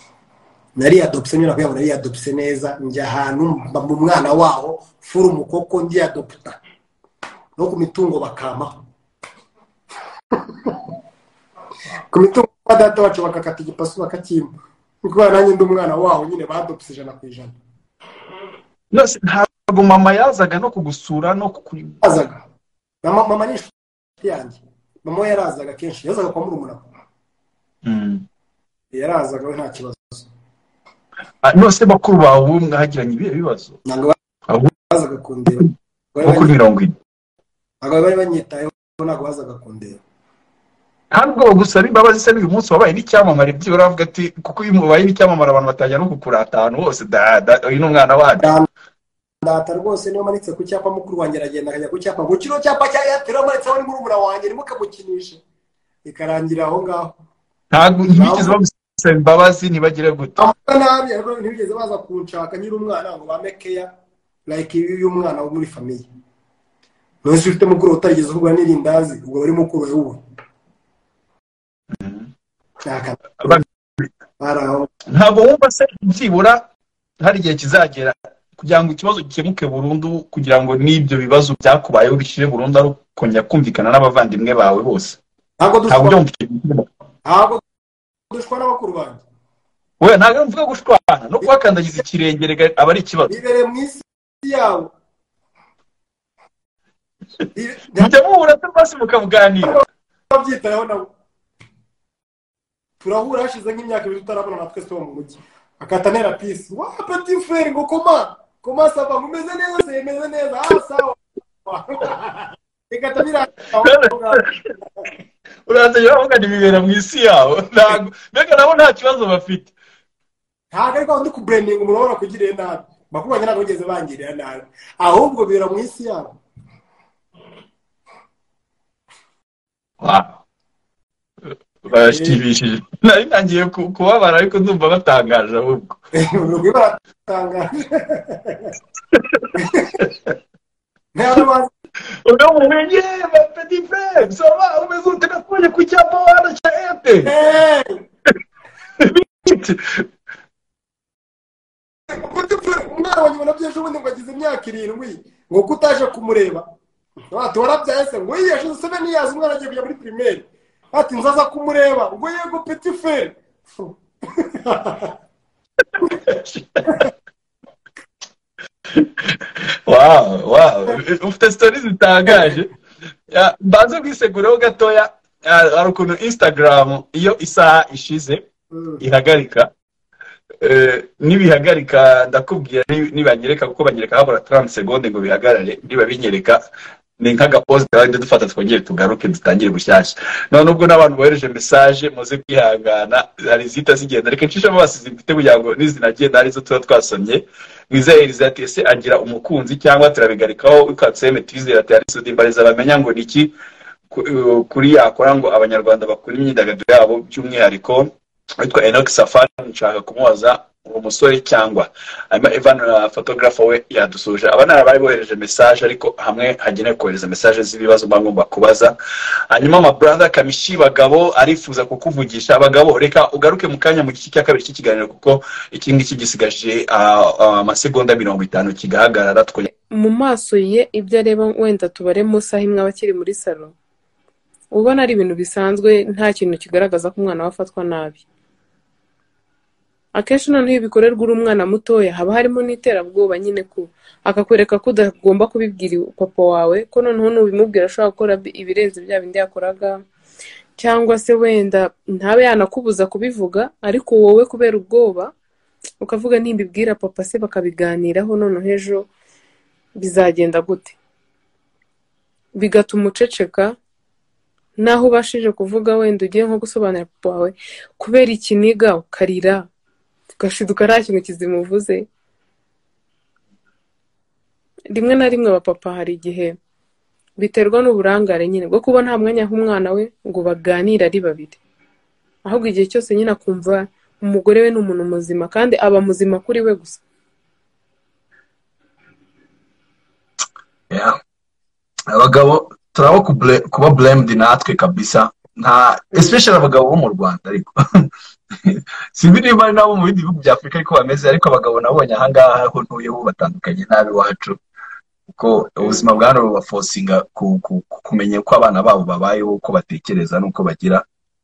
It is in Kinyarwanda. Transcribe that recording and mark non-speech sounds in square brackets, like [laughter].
Nari adopse nyine kugira ngo nari adopse neza njya ahantu mu mwana waho fura umukoko ndi adopta no ku mitungo bakampaho [laughs] ku mitungo kwa data wacu bakakata igipasu bakakimpa. Kubera nanjye ndi umwana waho nyine badopse ijana ku ijana. Ntabwo mama yazaga no kugusura no kukuri yazaga. Mama mama ni inshuti yanjye. Mama we yarazaga kenshi. Yazaga kwa murumuna we. Mm. yarazaga we nta kibazo. Ah, nose bakuru bawe mwagiranye ibihe bibazo? Ntabwo bazaga kundeba. Nko kuri mirongo ine. Ntabwo bari banyitayeho ntabwo bazaga kundeba. Nta nubwo bagusaba imbabazi se n'uyu munsi wabaye n'icyamamare. Byibura bavuga ati kuko iyo ubaye n'icyamamare abantu batajya no kukurata ahantu hose uyu ni umwana wacu. Ndata rwose niyo manitse ku cyapa mukuru wanjye aragenda akajya ku cyapa ngo kino cyapa cya eyateri amanitseho ni murumuna wanjye ntimukamukinishe bikarangira aho ngaho. Ntabwo ntibigeze bagusaba imbabazi ntibagire gute. Amuka nabi ariko ntibigeze baza kunshaka nkiri umwana ngo bame keya like iyo umwana wo muri famiye ntuzi ufite mukuru utarigeze uvugwa n'irindazi ubwo bari mukuru we wowe ntabwo wumva se byibura hari igihe kizagera? Kugira ngo ikibazo gikemuke burundu kugira ngo n'ibyo bibazo byakubayeho bishyire burundu ari ukongera kumvikana n'abavandimwe bawe bose. Ntabwo ntabwo dushwana bakuru banjye we ntabwo mvuga gushwana no kuhakandagiza ikirenge aba ari ikibazo. Bibereye mu isi yabo. Mujya muhura se rwose mukamuganira. Babyitayeho nabo turahura hashize nk'imyaka ibiri tutarabona na twese tuba mu mujyi. Akatanera pisi wa peti frere ngo koma koma sava ngo umeze neza se meze neza. Ah sawa. Igahita birangira uratangira bavuga ntibibera mu isi yabo ntabwo mbega nabo nta kibazo bafite. Ntabwo ariko ndi kubureninga umuntu wabona kugiriye nabi. Bakubonye ntabwo bigeze bangirira nabi. Ahubwo bibera mu isi yabo nari ntangiye ku- kubabara ariko ndumva batangaje ahubwo urugwi baratangaje ntabwo bazi uno mumenye bapeti frere saba umeze ute nakubonye ku cyapa wana cya ete. Umwana wanjye ubona byinshi ubundi ngo agize imyaka irindwi ngo ko utaje kumureba warabyaye se ngo yiyashize seven years umwana agiye kujya muri primaire ati nzaza kumureba. Ngo yego petit frere wow wow. Ufite sitori zitangaje. Ya, mbanze kwisegureho gatoya ya, hari ukuntu instagram iyo isaha ishize ihagarika Eh, nibihagarika ndakubwira ni- nibanyereka kuko banyereka habura 30 segonde ngo bihagarare niba binyereka ni nk'agapozi kandi dufata twongere tugaruke dutangire bushyashya none ubwo n'abantu bohereje message muze kwihangana hari izihita zigenda. Reka nshishemo basize mfite kugira ngo nizinagenda ari zo tuba twasomye. Mwizahiriza ati ese agira umukunzi cyangwa turabigarikaho ukatseme twizera ati hari sudimbariza bamenya ngo ni iki ku- kuri yakora ngo abanyarwanda bakora imyidagaduro yabo by'umwihariko? Witwa Enoch Safari nshaka kumubaza uwo musore cyangwa. Hanyuma Evan uh, photographer we yadusuje aba ni abari bohereje message ariko hamwe hagenewe kohereza message z'ibibazo mba ngomba kubaza. Hanyuma ama brother Kamishi bagabo arifuza kukuvugisha. Abagabo reka ugaruke mu kanya mu gice cya kabiri cy'ikiganiro kuko iki ngiki gisigaje uh, uh, amasegonda mirongo itanu kigahagarara. Mu maso ye ibyo areba wenda tubare mu saha imwe aba akiri muri salo ubona ari ibintu bisanzwe nta kintu kigaragaza ko umwana we afatwa nabi. Akenshi noneho iyo bikorerwa uri umwana mutoya haba harimo n'iterabwoba nyine ko akakwereka ko udagomba kubibwira papa wawe ko noneho nubimubwira ashobora gukora bi- ibirenze bya bindi yakoraga. Cyangwa se wenda ntabe yanakubuza kubivuga ariko wowe kubera ubwoba ukavuga nimbibwira papa se bakabiganiraho noneho ejo bizagenda gute? Bigatuma uceceka naho ubashije kuvuga wenda ugiye nko gusobanurira papa wawe kubera ikiniga ukarira. Ugashiduka nta kintu kizima uvuze rimwe na rimwe abapapa hari igihe biterwa n'uburangare nyine bwo kuba nta mwanya aha umwana we ngo baganire ari babiri. Ahubwo igihe cyose nyine akumva umugore we ni umuntu muzima kandi aba muzima kuri we gusa. Abagabo turabo kuba blamed natwe kabisa. Nta especially abagabo bo mu rwanda ariko. [laughs] [laughs] sinzi niba ari nabo mu bindi bihugu bya afurika ariko bameze ariko abagabo nabonye ahangaha aho ntuye bo batandukanye nabi iwacu. Kuko ubuzima bwa hano bubafosinga ku- ku- ku- kumenya uko abana babo babayeho uko batekereza n'uko bagira.